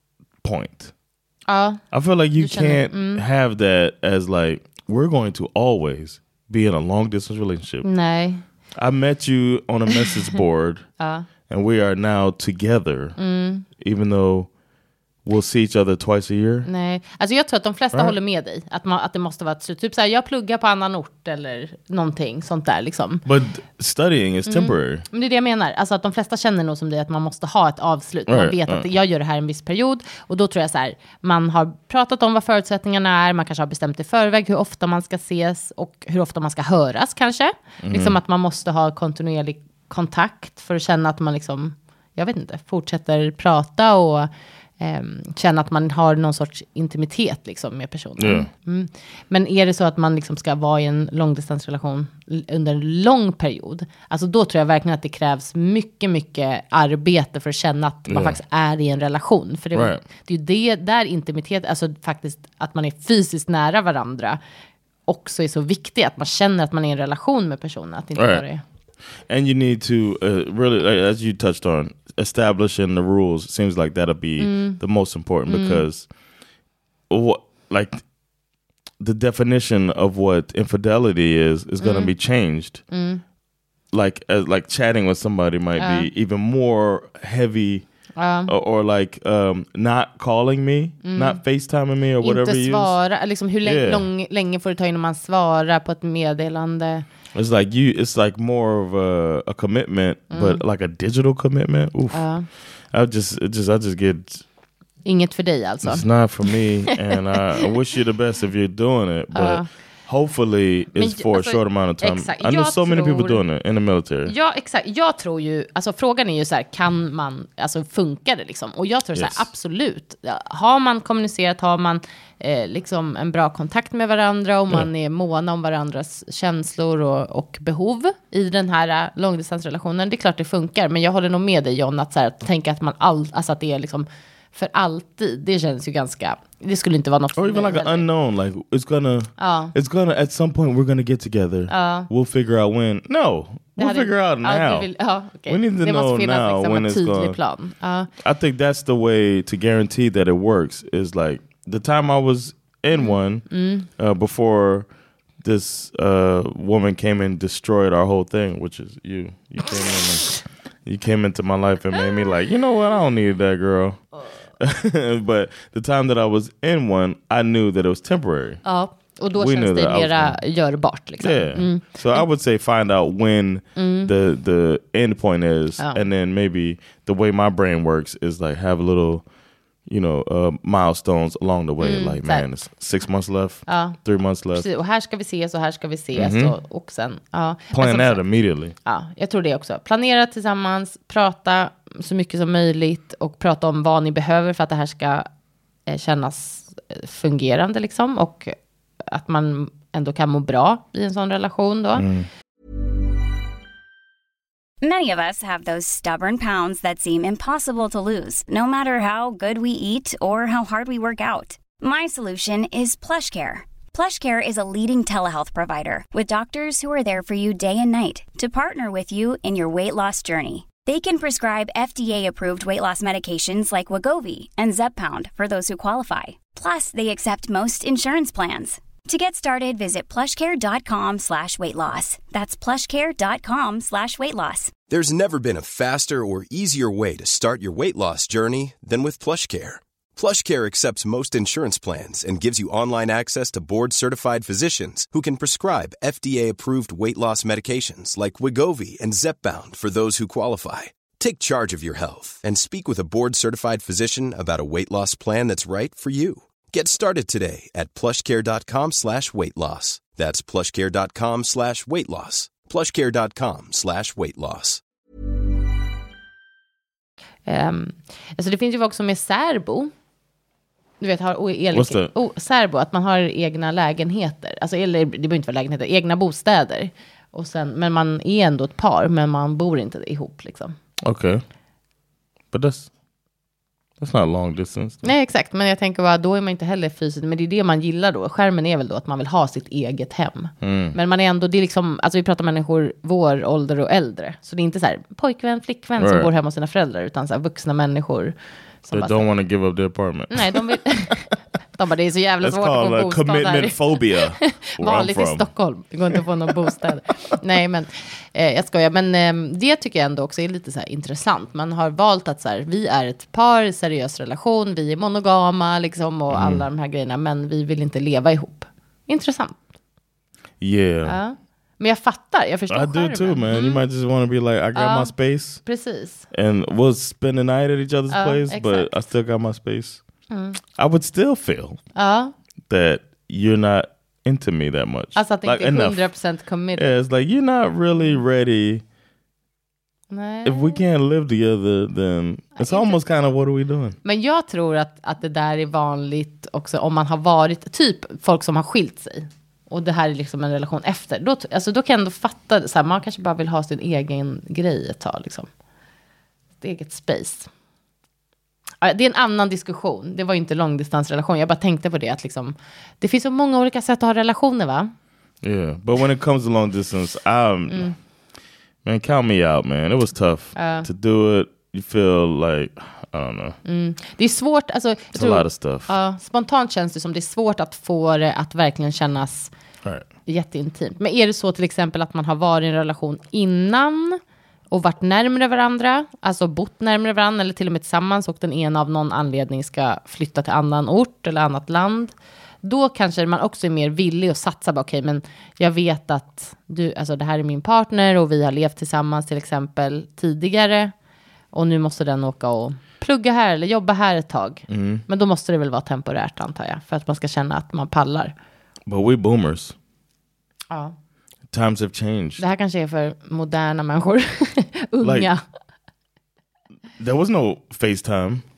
point. Ja. I feel like you can't mm. have that as like we're going to always be in a long distance relationship. Nej. I met you on a message board, Ja. and we are now together, Mm. even though we'll see each other twice a year. Nej, alltså jag tror att de flesta Right. håller med dig. Att, man, att det måste vara ett slut. Typ så här, jag pluggar på annan ort eller någonting sånt där liksom. But studying is Mm. temporary. Men det är det jag menar. Alltså att de flesta känner nog som dig att man måste ha ett avslut. Man Right, vet att right. jag gör det här en viss period. Och då tror jag så här, man har pratat om vad förutsättningarna är. Man kanske har bestämt i förväg hur ofta man ska ses och hur ofta man ska höras kanske. Mm. Liksom att man måste ha kontinuerlig kontakt för att känna att man liksom, jag vet inte, fortsätter prata och ehm, känna att man har någon sorts intimitet liksom med personen. Yeah. Mm. Men är det så att man liksom ska vara i en långdistansrelation under en lång period, alltså då tror jag verkligen att det krävs mycket, mycket arbete för att känna att man Yeah. faktiskt är i en relation. För det, Right. det är ju det där intimitet, alltså faktiskt att man är fysiskt nära varandra, också är så viktigt, att man känner att man är i en relation med personen, att inte Right. bara är... And you need to uh, really, like, as you touched on, establishing the rules seems like that'll be Mm. the most important Mm. because, what like the definition of what infidelity is is going to Mm. be changed. Mm. Like as, like chatting with somebody might Ja. be even more heavy. Ja. Or, or like um, not calling me, Mm. not FaceTiming me or whatever Inte svara, liksom hur Yeah. lång, länge får det ta innan man svarar på ett meddelande? It's like you. It's like more of a, a commitment, Mm. but like a digital commitment. Oof. Ja. I just, it just, I just get Inget för dig alltså? It's not for me, and I, I wish you the best if you're doing it, but Uh. Hopefully it's for alltså, a short amount of time. exakt. I know so many people tror- doing it in the military. Ja, exakt. Jag tror ju, alltså frågan är ju så här, kan man, alltså funkar det liksom? Och jag tror så Yes. här, absolut. Har man kommunicerat, har man eh, liksom en bra kontakt med varandra och man är måna om varandras känslor och, och behov i den här eh, långdistansrelationen, det är klart det funkar. Men jag håller nog med dig John, att, så här, tänka att man all, alltså att det är liksom för alltid, det känns ju ganska, det skulle inte vara något Or even like an unknown, like it's gonna, Ja. it's gonna at some point we're gonna get together. We'll figure out when. No, Det we'll figure out ja, now. vill- ja, okej. We need to det know now liksom when en it's gonna- plan. Ja. I think that's the way to guarantee that it works. Is like the time I was in one uh, before this uh, woman came and destroyed our whole thing, which is you. You came in. And, you came into my life and made me like, you know what? I don't need that girl. but the time that I was in one, I knew that it was temporary. Ja, och då We känns det mera görbart. Liksom. Yeah. Mm. So I would say find out when mm. the the end point is, Oh. and then maybe the way my brain works is like have a little, you know, uh, milestones along the way. like så här. man, it's six months left, Ja. three months left. Precis, och här ska vi ses och här ska vi ses. Och, och sen, ja. Plan that sagt- immediately. Ja, jag tror det också. Planera tillsammans, prata så mycket som möjligt och prata om vad ni behöver för att det här ska eh, kännas eh, fungerande liksom. Och att man ändå kan må bra i en sån relation då. Many of us have those stubborn pounds that seem impossible to lose, no matter how good we eat or how hard we work out. My solution is PlushCare. PlushCare is a leading telehealth provider with doctors who are there for you day and night to partner with you in your weight loss journey. They can prescribe FDA-approved weight loss medications like Wagovi and Zepbound for those who qualify. Plus, they accept most insurance plans. To get started, visit plushcare.com slash weight loss. That's plushcare.com slash weight loss. There's never been a faster or easier way to start your weight loss journey than with PlushCare. PlushCare accepts most insurance plans and gives you online access to board-certified physicians who can prescribe FDA-approved weight loss medications like Wigovi and Zepbound for those who qualify. Take charge of your health and speak with a board-certified physician about a weight loss plan that's right for you. Get started today at plushcare.com slash weight loss. That's plushcare.com slash weight loss. plushcare.com slash weight loss. Um, alltså det finns ju folk som är särbo. Du vet, har o- What's elika, that? o, särbo, att man har egna lägenheter. Alltså, eller det behöver inte vara lägenheter, egna bostäder. Och sen, men man är ändå ett par, men man bor inte ihop liksom. Okay, but that's that's not long distance. Nej, exakt. Men jag tänker bara, då är man inte heller fysiskt. Men det är det man gillar då. Skärmen är väl då att man vill ha sitt eget hem. Men man är ändå, det är liksom, alltså vi pratar människor vår ålder och äldre. Så det är inte så här pojkvän, flickvän som Right. bor hemma hos sina föräldrar. Utan så här vuxna människor. Som They don't want to give up their apartment. nej, de vill... de bara, det är så jävla That's svårt att få uh, bostad commitment phobia. Vanligt i. Stockholm. Det går inte att få någon bostad. Nej, men eh, jag skojar. Men eh, det tycker jag ändå också är lite så här intressant. Man har valt att så här, vi är ett par, seriös relation, vi är monogama liksom och Mm. alla de här grejerna. Men vi vill inte leva ihop. Intressant. Yeah. Ja. Men jag fattar, jag förstår I do charmen. too, man. You might just want to be like, I got my space, Precis. and we'll spend the night at each other's Ja, place, but exakt. I still got my space. I would still feel Ja, that you're not into me that much. alltså att like inte är enough. 100% committed. Yeah, it's like you're not really ready. Nej. If we can't live together, then it's almost kind of what are we doing? Men jag tror att, att det där är vanligt också om man har varit, typ folk som har skilt sig. Och det här är liksom en relation efter. Då, alltså, då kan jag ändå fatta, så här, man kanske bara vill ha sin egen grej ett tag. Liksom. Ett eget space. Det är en annan diskussion. Det var ju inte långdistansrelation. Jag bara tänkte på det. Att liksom, det finns så många olika sätt att ha relationer va? Yeah, but when it comes to long distance, I'm Mm. man, count me out, man. It was tough Uh. to do it. You feel like I don't know, Det är svårt. Alltså, it's a lot of stuff. ja, spontant känns det som det är svårt att få det att verkligen kännas right. jätteintimt. Men är det så till exempel att man har varit i en relation innan och varit närmare varandra, alltså bott närmare varandra eller till och med tillsammans och den ena av någon anledning ska flytta till annan ort eller annat land. Då kanske man också är mer villig att satsa. bara, Okej, men jag vet att du, alltså det här är min partner och vi har levt tillsammans till exempel tidigare. Och nu måste den åka och plugga här eller jobba här ett tag. Mm. Men då måste det väl vara temporärt antar jag. För att man ska känna att man pallar. But we boomers. Ja. Times have changed. Det här kanske är för moderna människor. Unga. Like, There was no FaceTime